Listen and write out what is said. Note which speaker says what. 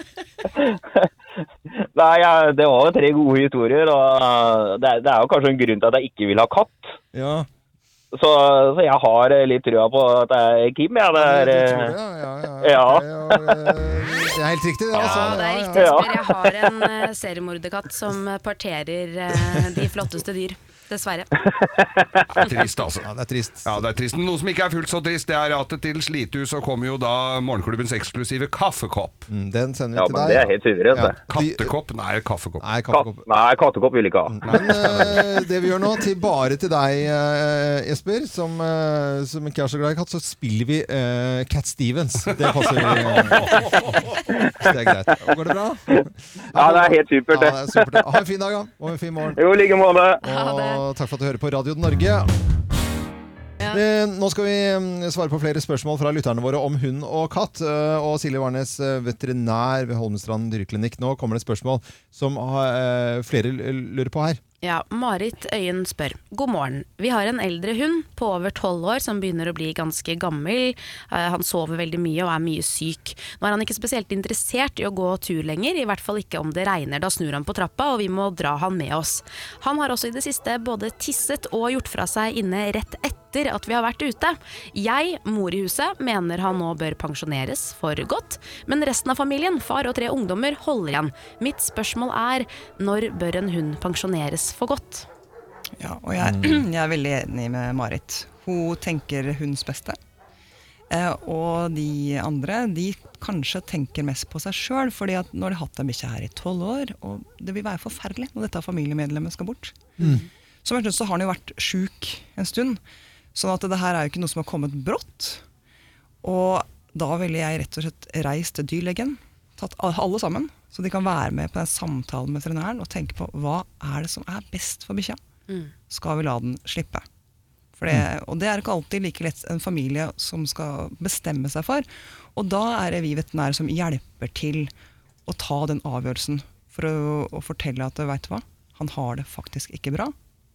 Speaker 1: Nei, jeg, det var jo tre gode historier, og det, er- det er jo kanskje en grunn til at jeg ikke vil ha katt.
Speaker 2: Ja.
Speaker 1: Så, så jeg har eh, litt trua på at det er Kim, jeg. Det er, eh, ja.
Speaker 2: eh, Det er helt riktig, det. Altså.
Speaker 3: Ja, det er riktig, Jesper. Jeg har en eh, seriemorderkatt som eh, parterer eh, de flotteste dyr. Dessverre.
Speaker 4: Trist, altså.
Speaker 2: Ja, det er trist.
Speaker 4: Ja, det er trist. Men Noe som ikke er fullt så trist, det er at til Slitehus så kommer jo da morgenklubbens eksklusive kaffekopp.
Speaker 2: Mm, Den sender
Speaker 4: Ja,
Speaker 2: vi til
Speaker 4: men
Speaker 2: deg.
Speaker 4: det er helt
Speaker 1: suverent, det.
Speaker 4: Kattekopp? Nei, kaffekopp.
Speaker 2: Nei, kaffekopp.
Speaker 1: Nei, kattekopp vil ikke ha.
Speaker 2: Eh, det vi gjør nå, til bare til deg, eh, Jesper, som, eh, som ikke er så glad i katt, så spiller vi eh, Cat Stevens. Det passer. eh, det er greit. Går det bra?
Speaker 1: Ja, det er helt supert, det.
Speaker 2: Ja, det er supert, det. Ha en fin dag, da. Og en fin morgen.
Speaker 1: Jo, i like måte.
Speaker 2: Og takk for at du hører på Radio Norge. Eh, Nå skal vi mm, svare på flere spørsmål fra lytterne våre om hund og katt. Eh, Og Silje Warnes, eh, veterinær ved Holmestrand dyreklinikk. Nå kommer det et spørsmål som eh, flere l- lurer på her.
Speaker 3: Ja, Marit Øyen spør. God morgen. Vi har en eldre hund på over tolv år som begynner å bli ganske gammel. Eh, Han sover veldig mye og er mye syk. Nå er han ikke spesielt interessert i å gå tur lenger, i hvert fall ikke om det regner. Da snur han på trappa, og vi må dra han med oss. Han har også i det siste både tisset og gjort fra seg inne rett etter at vi har vært ute. Jeg, mor i huset, mener han nå bør pensjoneres for godt, men resten av familien, far og tre ungdommer, holder igjen. Mitt spørsmål er når bør en hund pensjoneres for godt?
Speaker 5: Ja, og jeg, jeg er veldig enig med Marit. Hun tenker hunds beste. Eh, og de andre de kanskje tenker mest på seg sjøl. fordi at nå har de hatt en bikkje her i tolv år, og det vil være forferdelig når dette familiemedlemmet skal bort. Som en stund så har han jo vært sjuk en stund, sånn at det her er jo ikke noe som har kommet brått. Og da ville jeg rett og slett reist til dyrlegen, tatt a- alle sammen, så de kan være med på den samtalen med veterinæren og tenke på hva er det som er best for bikkja. Skal vi la den slippe? For det, og det er ikke alltid like lett en familie som skal bestemme seg for. Og da er det vi veterinære som hjelper til å ta den avgjørelsen for å, å fortelle at vet du hva, han har det faktisk ikke bra.